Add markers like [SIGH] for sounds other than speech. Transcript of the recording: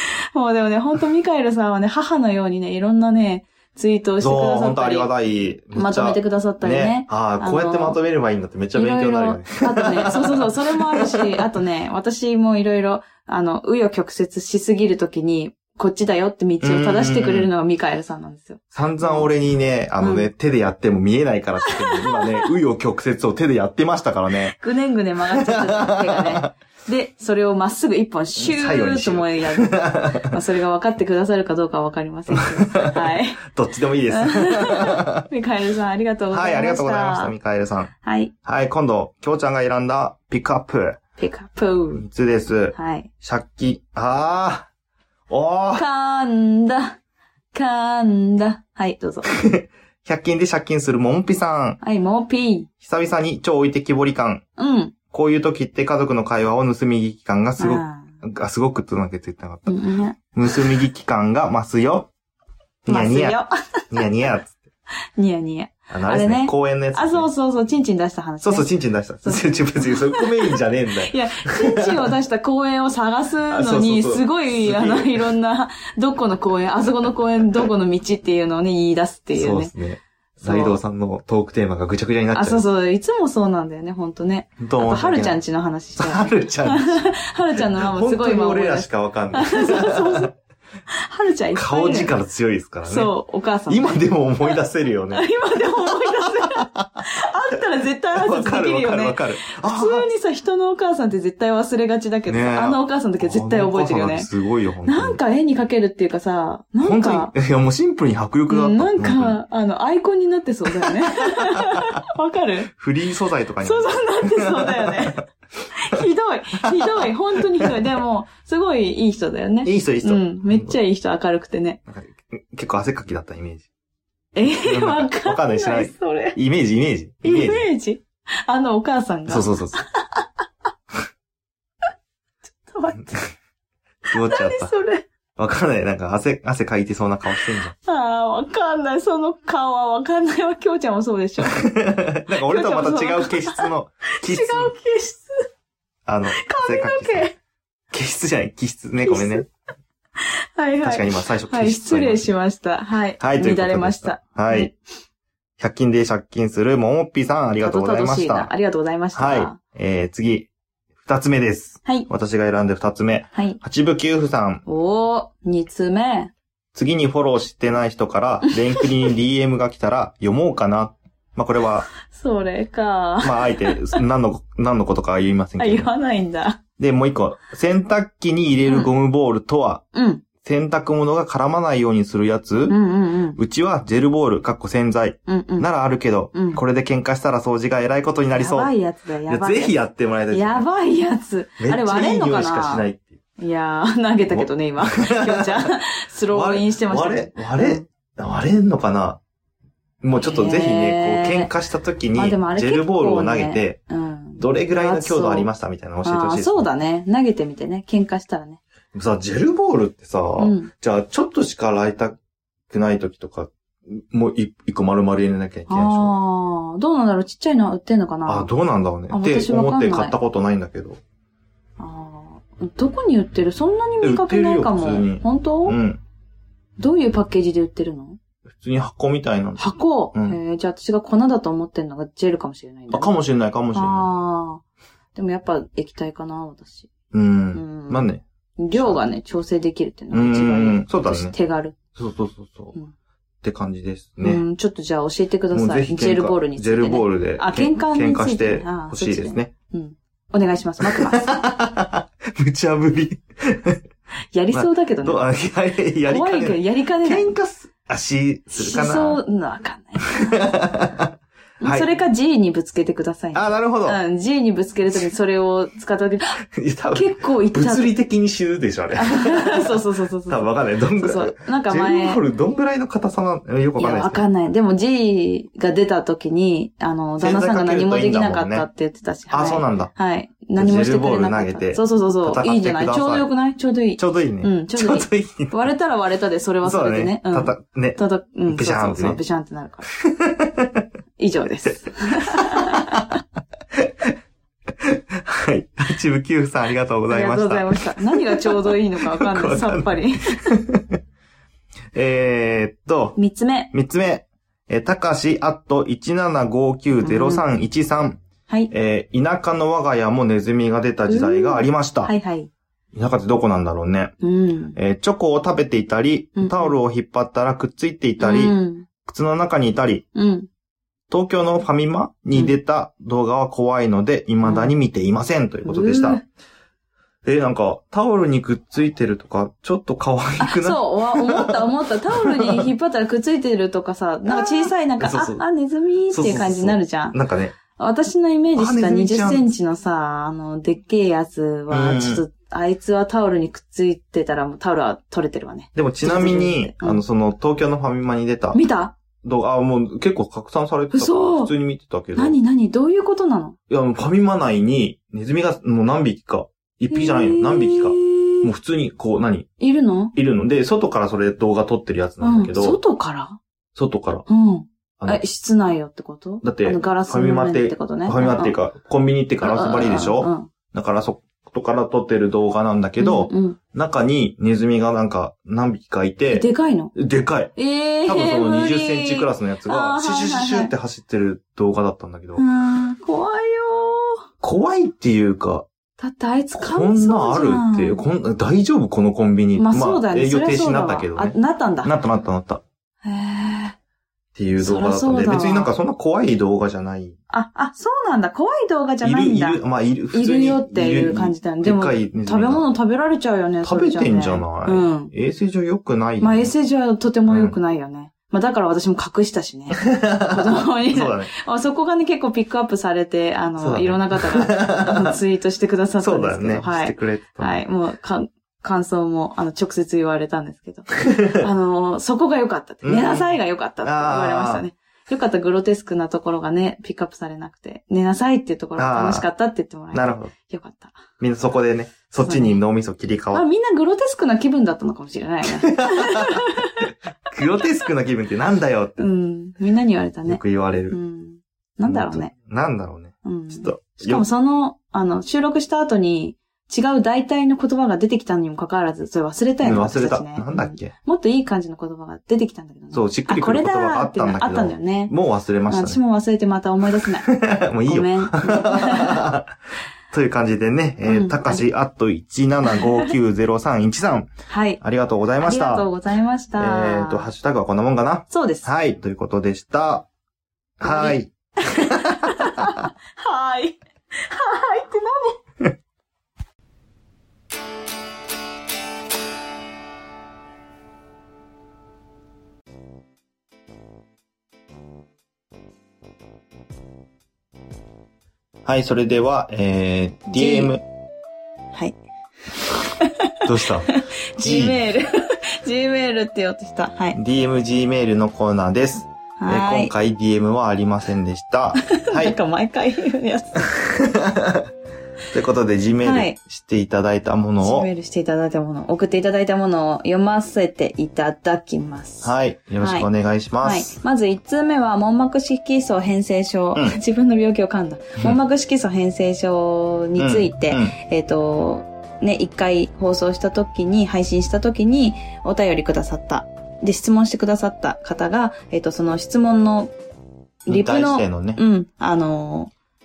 もうでもね、本当ミカエルさんはね、母のようにね、いろんなね、ツイートをしてくそう、ださ本っ当あたりり、がたい。めっちゃまとめてくださったりね。ああ、こうやってまとめればいいんだってめっちゃ勉強になるよね。いろいろあ [LAUGHS] とね、そうそうそう、それもあるし、あとね、私もいろいろ、あの、紆余曲折しすぎるときに、こっちだよって道を正してくれるのがミカエルさんなんですよ。散々俺にね、あのね、う手でやっても見えないからって言っ [LAUGHS] て、今ね、紆余曲折を手でやってましたからね。ぐねんぐね曲がっちゃった [LAUGHS] 手がね。で、それをまっすぐ一本シュ最後にーッシとュー燃えやる。まあ、それが分かってくださるかどうかは分かりません [LAUGHS] けど。はい。どっちでもいいです。はミカエルさん、ありがとうございましい、た。ありがとうございました、ミカエルさん。はい。はい、今度、きょうちゃんが選んだピックアップ。ピカプー。 3つです。はい。借金。あー。おー。かんだ。かんだ。はい、どうぞ。 100均で借金するもんぴさん。はい、もうピ久々に超置いてきぼり感。ー。うん。こういう時って家族の会話を盗み聞き感がすごあく、がすごくってうまく言ってなかったー。うんうん。盗み聞き感が増すよ。ニまヤすニヤ。よ。ニヤニヤ。ニヤニヤ。あの、あれですあれね。ね公園のやつですね、あ、そうそうそう、チンチン出した話、ね。そうそう、チンチン出した。そうチンチン別にそこメインじゃねえんだよ。いや、チンチンを出した公園を探すあそうのそうに、そうすごい、あすの、げえいろんな、どこの公園、あそこの公園、どこの道っていうのをね、言い出すっていそううでね。すね。そう大道さんのトークテーマがぐちゃぐちゃになっちゃう。あ、そうう。そう、いつもそうなんだよね、ほんとね。あと、はるちゃんちの話してははるちゃん。 [LAUGHS] るちゃんのママす本ご当いに今思い俺出らししかわかんない。はるちゃんいっぱいい顔る力強いですからね。そう、お母さん。今でも思い出せるよあ [LAUGHS] ね。今でも思い出せる。あったら絶対挨わか拶でるきわかるるよわね。かる。あ普通にさ、人のお母さんって絶対忘れがちだけどさ、ねえあのお母さんだけ絶対覚えてるよあのお母さんなんすね。ごいよ、本当に。なんか絵に描けるっていうかさ、なん本か、当に、いやもうシンプルに迫力があった。なん本当に、か、あの、アイコンになってそうだ [LAUGHS] よね。わかるフリー素材とかに。そうそう、なってそうだ [LAUGHS] よね。ひどい、ひどい、本当にひどい。でも、すごいいい人だよね。いい人、いい人。うん、めっちゃいいい人、明るくてね。い。結構汗かきだったイメージ。えー、な [LAUGHS] わんかかんわかんなないい、知らないそれ。イメージ、イメージ。イメージあのお母さんが。そうそうそうそう。う。待って、曇っちゃった。それ。わかんない。なんか汗、汗かいてそうな顔してんじああ、わかんない。その顔はわかんないわ。きょうちゃんもそう [LAUGHS] でしょ。違う [LAUGHS] ゃん。なんか俺とはまた違う気質の、気質。気質。あの、汗かきそう髪の毛。気質じゃない気質ね、ごめんね。はいはい。確かに今最初気質。はい、失礼しました。はい。はい、ということで乱れました。。はうい。100均で借金するももっぴさん、ありあがとうございましたあ。りがとうございました。はい。えー、次。二つ目です。はい。私が選んで二つ目。はい。八部九夫さん。おー、二つ目。次にフォローしてない人から、レンクリに DM が来たら、読もうかな。まあ、これは、それか。まあ、あえて、何の、何のことかは言いませんあ、け言ど。わないんだ。で、もう一個。洗濯機に入れるゴムボールとは、うん。洗濯物が絡まないようにするやつうんうんうん。うちはジェルボール、かっこ洗剤。うんうん。ならあるけど、うんこれで喧嘩したら掃除が偉いことになりそう。やばいやつだ、いややばい。ぜひやってもらいたいですね。やばいやつ。めっあれちゃ割いれいんの匂かいしかしなないっていう。いやー、投げたけどね、今。きょうち [LAUGHS] ゃん、スローインしてました割ねれ、。割れ、割れんのかなもうちょっとぜひね、こうへー喧嘩した時に、まあジでもあれェルボールを投げ結構て、うん。どれぐらいの強度ありましたみたいなの教えてほしあいあ、です。そうだね。投げてみてね。喧嘩したらね。でもさ、ジェルボールってさ、うん。じゃあちょっとしか洗いたくない時とか、もう一一個丸々入れなきゃいけないでしょ。ああ、どうなんだろう。ちっちゃいのは売ってんのかなあ、どうなんだろうね。あって私わ思かっんなてい買ったことないんだけど。あーどこに売ってるそんなに見かけないか売ってるよ普通もに。本当、うん。どういうパッケージで売ってるの普通に箱みたいなの。箱、うんえーじゃあ私が粉だと思ってるのがジェルかもしれないんだあ、ね、かもしれない、かもしれなあーでもやっぱ液体かな、私。い。う。うんん。まあね。量がね、調整できるっていうのが一うんうんう番んそうだね私手軽、そうそうそうそう。うんって感じですね。うん。ちょっとじゃあ教えてくだもうさぜい。ひ喧嘩ジェルボールについジて、ェね。ルボールで。あ喧嘩喧につ嘩いてしてあーほしいですね。うん。お願いします。待ってま [LAUGHS] す。無茶ぶり。やりそうだけどね。どう [LAUGHS] あ、いやいや、やり怖かいけど、ねやりかねない。ない。喧嘩す、あ、し、するかしな。そう、わかんない。 [LAUGHS] はいそれか G にぶつけてくださいね、あ、なるほど。いや、うん、G にぶつけるときにそれを使っ [LAUGHS] たとき、多分、結構いっちゃう物。理的に死ぬでしょ、あれ。 [LAUGHS] そうそうそうそうそう。多分わかんない。どんそうぐそらい。う。なんかジェルボ前ー、ルどんぐらいの硬さなのよくわかんいや、ないわですけど。かんない。でも G が出たときに、あの、旦那さんが何もできなかったって言ってたし。あ、そうのなんだ。はい。何もしてくれなかジェルボール投っげてた。そうそうそうそ戦っう。ていいんじゃないくだちさいょうどよくないちょうどいいち。ょうどいいね。うんちょうどいいいい。割れたら割れたで、それはそそうだれでねね。。たうん。た、ね。ただ、うん。ビシャーンってねそうそうそうビシャーンってなるから。 [LAUGHS] 以上です。はい。チブキューフさんありがとうごあざりいがまとうしございた。ました。何がちょうどいいのかわかんよく [LAUGHS] わない。かんないさっぱり。えーっと、三つ目。三つ目。えー、たかし、あと、1759-0313。はい。えー田舎の我が家もネズミが出た時代がありました。はいはい。田舎ってどこなんだろうね。うん。えーチョコを食べていたりうん、タオルを引っ張ったらくっついていたり、うん。靴の中にいたり、うん。東京のファミマに出た動画は怖いので、未だに見ていませんということでしうたん。えーなんか、タオルにくっついてるとか、ちょっと可愛くないそう、わ思 [LAUGHS] った思った。タオルに引っ張ったらくっついてるとかさ、なんか小さいなんか、そうそうあ、あ、ネズミーっていう感じになるじゃん。なんかね、私のイメージしたあネズミちゃ20んセンチのさ、あの、でっけえやつうは、んちょっと、あいつはタオルにくっついてたら、もうタオルは取れてるわね。でもちなみに、うんあの、その、東京のファミマに出た見た動画、あ、もう結構拡散されてたから。嘘普通に見てたけど。い何何どういうことなのや、もうファミマ内に、ネズミがもう何匹か。一匹じゃないよ。へー何匹か。もう普通に、こう、何いるのいるので、外からそれ動画撮ってるやつなんうだけど、ん。外から外から。うん。あのえ、室内よってことだってあのガラスのファミマ面っっててことね。ファミマっていうか、か、コンビニってガラス張りでしうんうょんうん。だから、そ、外から撮ってる動画なんだけど、うんうん中にネズミがなんか何匹かいて、でかいのでかい。ええー。多分その無理20センチクラスのやつあが、ーシュシュシュシはュいはいはいって走ってる動画だったんだけど、うん。怖いよー怖いっていうか、だってあいつこ噛みんそなうじゃん。んあるっていう、こんな、大丈夫このコンビニ。まあそうだよね。営業停そり止になゃそうだわったけどねあ、。なったんだ。なったなったなった。っへーていう動画だったんそりゃそうで、だわ別になんかそんな怖い動画じゃない。いあ、あ、そうなんだ。怖い動画じゃなる、いんいだ。る、まあいる、普い通るに。よっていう感じだよね。いる。ででもか、いネズ食ミべが物食べられちゃうよね。食べてんじゃそれねない衛生上良くなうい。ん。まあ衛生上はとても良くないよね。まあだから私も隠した [LAUGHS] しね。子供に。そうだね。 [LAUGHS] あそこがね、結構ピックアップされて、あそうの、だねいろんな方があのツイートしてくださったそんうでだすよけねど。。はしてい。くれてた。はい。もう、かん感想も、あの、直接言われたんです [LAUGHS] けど。あの、そこが良かったって。うん寝なさいが良かったって言われましたね。良かったグロテスクなところがね、ピックアップされなくて、寝なさいっていうところが楽しかったって言ってもらえて。なるほど。よかった。みんなそこでね、そっちに脳みそ切り替まわある。みんなグロテスクな気分だったのかもしれない [LAUGHS] よね。グロテスクな気分ってなんだよってう、ん。みんなに言われたよね。く言われうる。ん。なんだろうね。。なんだろうね。うん。ちょっしと、かもその、あの、収録した後に、違う代替の言葉が出てきたのにもかかわらず、それ忘れたよね。忘れた。私ちねなんだっけうんもっといい感じの言葉が出てきたんだけどね。そう、しっくあ、りこくれる言だ葉があーっっていたうんだのがあけったんだどよ、ね。もう忘れまし私たね。も忘れてまた思い出せない。もう [LAUGHS] いいごよ。めん。はという感じでね、えうー、んたかし、あっと175903313、い。ありがとうございあまりしがとうた。ございましえた。ーと、ハッシュタグはこんなもんかな。そうです。ははい、ということでした。はい。ーい。はーいってはい、それでは、えー、DM、な。はい。どうした [LAUGHS] Gmail。Gmail って言おうとした。はい。 ?DMG メールのコーナーです。えはーーい。今回 DM はありませんでした。は [LAUGHS] なんい。か毎回言うやつ。ということで、G メはーいルしていただいたものを、 Gmail していただいたもの、送っていただいたものを読ませていただきます。はい、よろしくお願いしまはいす。。まず1通目は、網膜色素変性症。うん自分の病気を噛んだ。網膜色素変性症について、うんうんえっ、と、ね、一回放送した時に、配信した時にお便りくださった。で、質問してくださった方が、えっ、と、その質問のリプ対しての、のね、うん、あのー